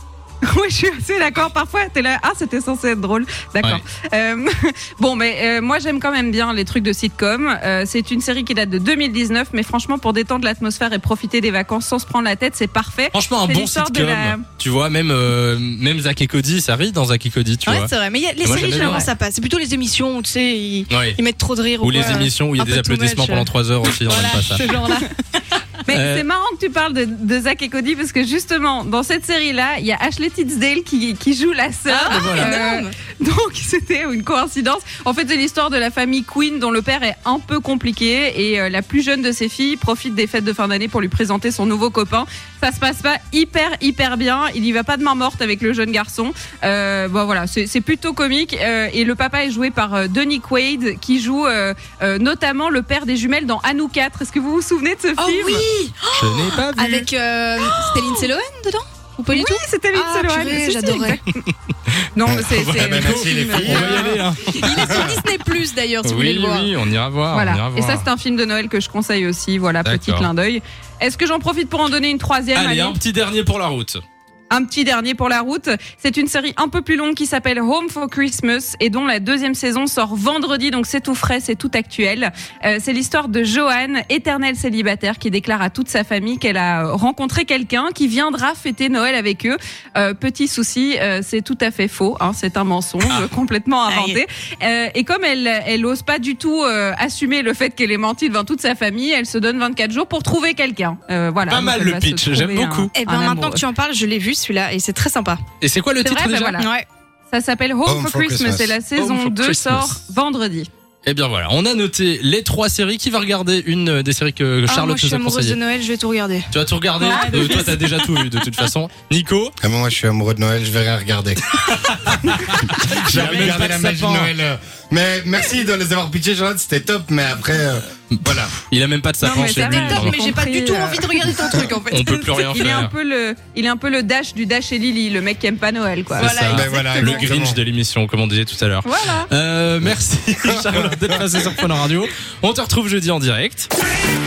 Oui, je suis assez d'accord. Parfois t'es là, ah c'était censé être drôle, d'accord. Euh, bon, mais euh, moi j'aime quand même bien les trucs de sitcom. Euh, c'est une série qui date de 2019, mais franchement pour détendre l'atmosphère et profiter des vacances sans se prendre la tête, c'est parfait. Franchement, un C'est bon l'histoire sitcom. de la- Tu vois, même, euh, même Zach et Cody, ça rit dans Zach et Cody, tu Ouais, vois. c'est vrai. Mais il y a- les Moi, séries, j'aime généralement, bien. ça passe. C'est plutôt les émissions où, tu sais, ils, Ouais. ils mettent trop de rire. Ou quoi. les émissions où il y a euh, un des peu too applaudissements much. pendant 3 heures aussi, on Voilà, n'aime pas ça. ce genre-là. Mais Euh, c'est marrant que tu parles de, de Zach et Cody parce que justement, dans cette série-là, il y a Ashley Tisdale qui, qui joue la sœur. Ah, Euh, énorme. donc c'était une coïncidence. En fait, c'est l'histoire de la famille Queen dont le père est un peu compliqué et euh, la plus jeune de ses filles profite des fêtes de fin d'année pour lui présenter son nouveau copain. Ça se passe pas hyper hyper bien. Il y va pas de main morte avec le jeune garçon. Euh, bon voilà, c'est c'est plutôt comique euh, et le papa est joué par euh, Donny Quaid qui joue euh, euh, notamment le père des jumelles dans Anou 4. Est-ce que vous vous souvenez de ce Oh film oui Je n'ai pas vu. Avec euh, Céline Seloen dedans Ou pas du tout Oui, c'était Lindsay Ah, Lohan. purée, Si, si, j'adorais. exactement. non, mais c'est. Voilà, c'est- bah, c'est un merci, les film. filles. On va y aller, hein. Il est sur Disney Plus d'ailleurs, si vous voulez Oui, le voir. oui, on ira voir. On ira Voilà. voir. Et ça, c'est un film de Noël que je conseille aussi. Voilà, petit D'accord. clin d'œil. Est-ce que j'en profite pour en donner une troisième Allez, Allez. un petit dernier pour la route. Un petit dernier pour la route. C'est une série un peu plus longue qui s'appelle Home for Christmas et dont la deuxième saison sort vendredi, donc c'est tout frais, c'est tout actuel. Euh, c'est l'histoire de Joanne, éternelle célibataire, qui déclare à toute sa famille qu'elle a euh, rencontré quelqu'un qui viendra fêter Noël avec eux. Euh, petit souci, euh, c'est tout à fait faux, hein, c'est un mensonge Ah. complètement Aïe. inventé. Euh, et comme elle, elle ose pas du tout euh, assumer le fait qu'elle ait menti devant toute sa famille, elle se donne 24 jours pour trouver quelqu'un. Euh, voilà. Pas Donc, mal elle le va se pitch, j'aime trouver un- beaucoup. Et un bien Eh ben, maintenant amoureux. que tu en parles, je l'ai vu celui-là et c'est très sympa. Et c'est quoi le C'est titre vrai, déjà bah voilà. Ouais. Ça s'appelle Home, for, Christmas. et la Home saison for 2 Christmas. sort vendredi. Eh bien voilà, on a noté les trois séries. Qui va regarder une euh, des séries que Ah, moi Charlotte je suis nous a amoureuse de conseillées Noël, je vais tout regarder. Tu vas tout regarder. Ah, Euh, toi, t'as déjà tout vu de toute façon. Nico, Ah, moi, je suis amoureux de Noël, je vais rien regarder. Il a J'avais même pas regardé de la magie de sapin. Noël. euh. Mais merci de les avoir pitchés, Charlotte, c'était top, mais après, euh, voilà. il a même pas de sapin mais chez ça lui. va, D'accord, j'ai mais j'ai pas compris, du tout euh. envie de regarder ton truc en fait. On peut plus rien Il est, un faire. peu le, il est un peu le dash du Dash et Lily, le mec qui aime pas Noël, quoi. C'est ça. Voilà, Ben voilà, Le exactement. Grinch de l'émission, comme on disait tout à l'heure. Voilà. Euh, merci Charlotte d'être passée sur Fun Radio. On te retrouve jeudi en direct.